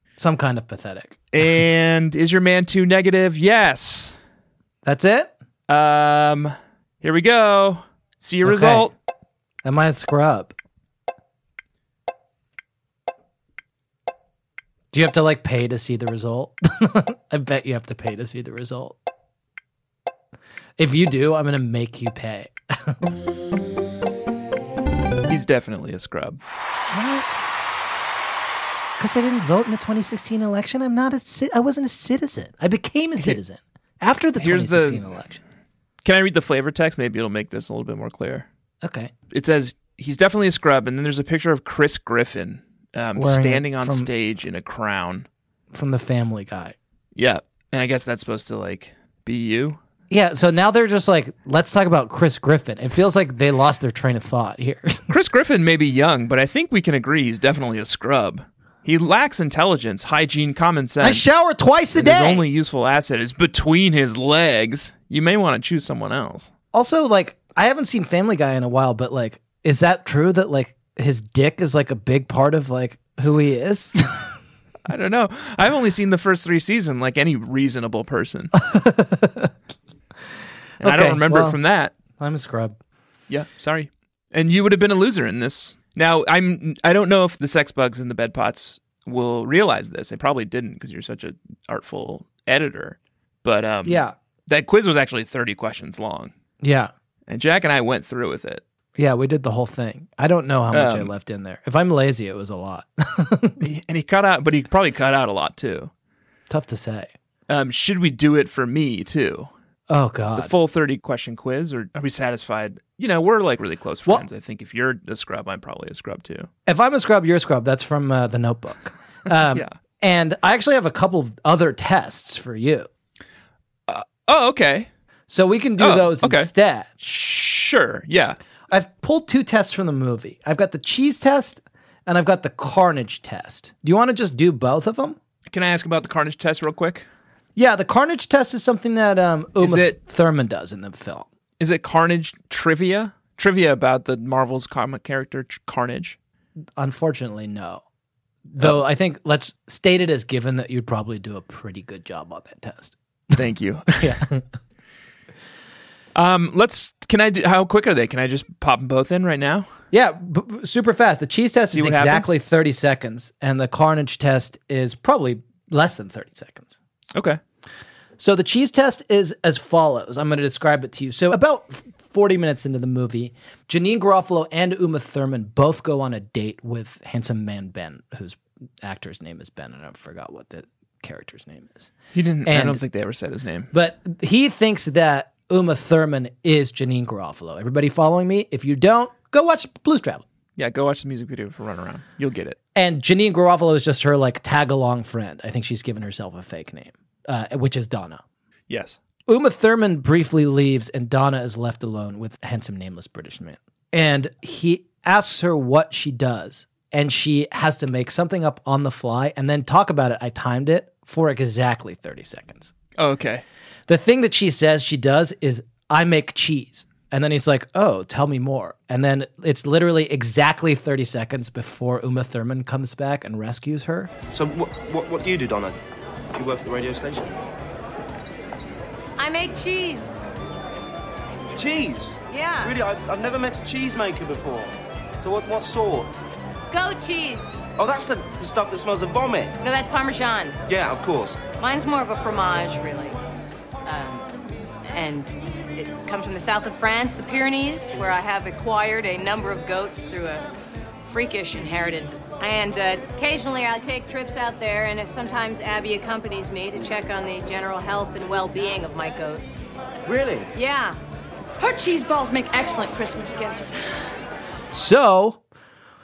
Some kind of pathetic. And is your man too negative? Yes. That's it? Um, here we go. See your Okay. result. Am I a scrub? Do you have to like pay to see the result? I bet you have to pay to see the result. If you do, I'm going to make you pay. He's definitely a scrub. Because I didn't vote in the 2016 election. I'm not a ci- I wasn't a citizen. I became a citizen after the here's the- 2016 election. Can I read the flavor text? Maybe it'll make this a little bit more clear. Okay. It says he's definitely a scrub, and then there's a picture of Chris Griffin um, Wearing it standing on from- stage in a crown. From the family guy. Yeah, and I guess that's supposed to like be you. Yeah. So now they're just like, let's talk about Chris Griffin. It feels like they lost their train of thought here. Chris Griffin may be young, but I think we can agree he's definitely a scrub. He lacks intelligence, hygiene, common I sense. shower twice a and his day. only useful asset is between his legs. You may want to choose someone else. Also, like, I haven't seen Family Guy in a while, but like, is that true that like his dick is like a big part of like who he is? I don't know. I've only seen the first three season, like any reasonable person. and I Okay, don't remember well- it from that. I'm a scrub. Yeah, sorry. And you would have been a loser in this. Now I'm. I don't know if the sex bugs in the bed pots will realize this. They probably didn't because you're such an artful editor. But um, Yeah. that quiz was actually 30 questions long, Yeah. and Jack and I went through with it. Yeah, we did the whole thing. I don't know how much I Um, left in there. If I'm lazy, it was a lot. He- And he cut out, but he probably cut out a lot too. Tough to say. Um, should we do it for me too? Oh the god. full 30 question quiz or are we satisfied you know we're like really close Well- friends i think if you're a scrub i'm probably a scrub too if I'm a scrub, you're a scrub. That's from uh, the Notebook. Um, Yeah. And I actually have a couple of other tests for you, oh okay so we can do Oh, those okay. instead. sure yeah I've pulled two tests from the movie. I've got the cheese test and I've got the carnage test. Do you want to just do both of them? can i ask about the carnage test real quick Yeah, the carnage test is something that um, Uma it- Thurman does in the film. is it carnage trivia trivia about the marvel's comic character Ch- carnage Unfortunately, no. Though I think let's state it as given that you'd probably do a pretty good job on that test. thank you yeah Um, let's. Can I do? How quick are they? Can I just pop them both in right now? Yeah, b- b- super fast. The cheese test is what happens? exactly 30 seconds, and the carnage test is probably less than 30 seconds. Okay. So the cheese test is as follows. I'm going to describe it to you. So about f- 40 minutes into the movie, Janine Garofalo and Uma Thurman both go on a date with handsome man Ben, whose actor's name is Ben, and I forgot what the character's name is. He didn't. I don't And- think they ever said his name. But he thinks that Uma Thurman is Janine Garofalo. Everybody following me? If you don't, go watch Blues Travel. Yeah, go watch the music video for Run Around. You'll get it. And Janine Garofalo is just her like tag along friend. I think she's given herself a fake name, uh, which is Donna. Yes. Uma Thurman briefly leaves, and Donna is left alone with a handsome, nameless British man. And he asks her what she does, and she has to make something up on the fly and then talk about it. I timed it for exactly 30 seconds. okay. The thing that she says she does is, I make cheese. And then he's like, Oh, tell me more. And then it's literally exactly 30 seconds before Uma Thurman comes back and rescues her. So what, what, what do you do, Donna? Do you work at the radio station? I make cheese. Cheese? Yeah. Really, I've, I've never met a cheesemaker before. So what, what sort? Goat cheese. Oh, that's the, the stuff that smells of vomit. No, that's Parmesan. Yeah, of course. Mine's more of a fromage, really. Um, and it comes from the south of France, the Pyrenees, where I have acquired a number of goats through a freakish inheritance. And uh, occasionally I take trips out there, and sometimes Abby accompanies me to check on the general health and well being of my goats. Really? Yeah. Her cheese balls make excellent Christmas gifts. So